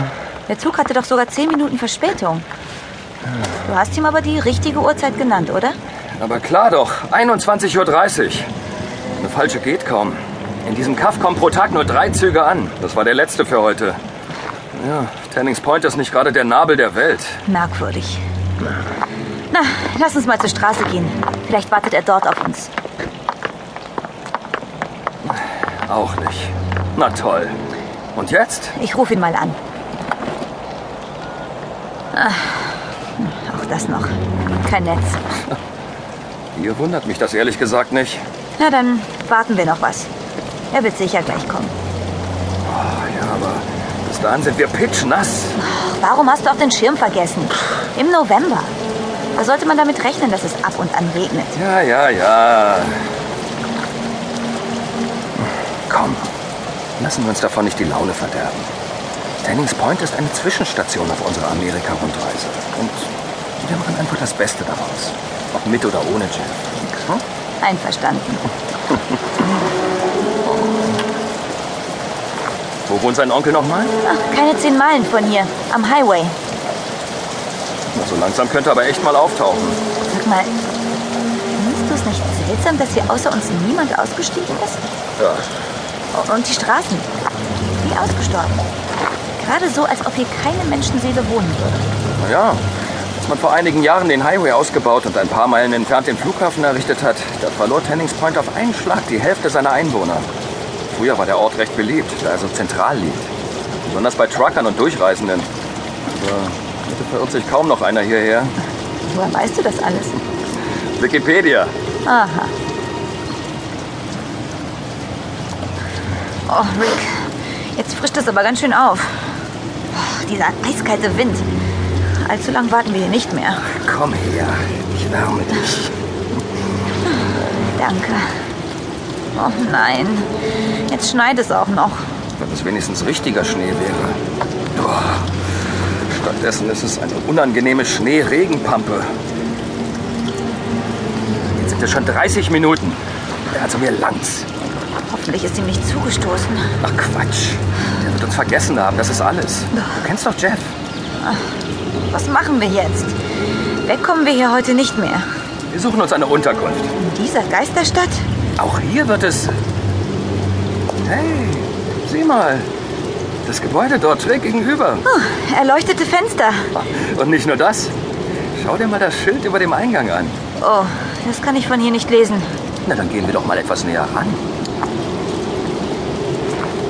Der Zug hatte doch sogar zehn Minuten Verspätung. Du hast ihm aber die richtige Uhrzeit genannt, oder? Aber klar doch, 21.30 Uhr. Eine falsche geht kaum. In diesem Kaff kommen pro Tag nur drei Züge an. Das war der letzte für heute. Ja, Tannings Point ist nicht gerade der Nabel der Welt. Merkwürdig. Na, lass uns mal zur Straße gehen. Vielleicht wartet er dort auf uns. Auch nicht. Na toll. Und jetzt? Ich rufe ihn mal an. Ah, auch das noch. Kein Netz. Ihr wundert mich das ehrlich gesagt nicht. Na, dann warten wir noch was. Er wird sicher gleich kommen. Ach ja, aber bis dahin sind wir pitschnass. Warum hast du auch den Schirm vergessen? Im November. Da sollte man damit rechnen, dass es ab und an regnet. Ja, ja, ja. Komm, lassen wir uns davon nicht die Laune verderben. Tannings Point ist eine Zwischenstation auf unserer Amerika-Rundreise. Und wir machen einfach das Beste daraus. Ob mit oder ohne Jeff. Hm? Einverstanden. Wo wohnt sein Onkel nochmal? Ach, keine zehn Meilen von hier, am Highway. Na, so langsam könnte er aber echt mal auftauchen. Sag mal, findest du es nicht seltsam, dass hier außer uns niemand ausgestiegen ist? Ja. Und die Straßen, wie ausgestorben. Gerade so, als ob hier keine Menschenseele wohnen würde. Na ja. Als man vor einigen Jahren den Highway ausgebaut und ein paar Meilen entfernt den Flughafen errichtet hat, da verlor Tennings Point auf einen Schlag die Hälfte seiner Einwohner. Früher war der Ort recht beliebt, da er so zentral liegt. Besonders bei Truckern und Durchreisenden. Aber heute verirrt sich kaum noch einer hierher. Woher weißt du das alles? Wikipedia. Aha. Oh, Rick, jetzt frischt es aber ganz schön auf. Oh, dieser eiskalte Wind. Allzu lang warten wir hier nicht mehr. Komm her, ich wärme dich. Danke. Oh nein, jetzt schneit es auch noch. Wenn es wenigstens richtiger Schnee wäre. Boah. Stattdessen ist es eine unangenehme Schneeregenpampe. Jetzt sind es schon 30 Minuten. Also mir langs. Hoffentlich ist ihm nicht zugestoßen. Ach Quatsch. Der wird uns vergessen haben, das ist alles. Du kennst doch Jeff. Was machen wir jetzt? Wegkommen wir hier heute nicht mehr. Wir suchen uns eine Unterkunft. In dieser Geisterstadt? Auch hier wird es. Hey, sieh mal. Das Gebäude dort schräg gegenüber. Oh, erleuchtete Fenster. Und nicht nur das. Schau dir mal das Schild über dem Eingang an. Oh, das kann ich von hier nicht lesen. Na, dann gehen wir doch mal etwas näher ran.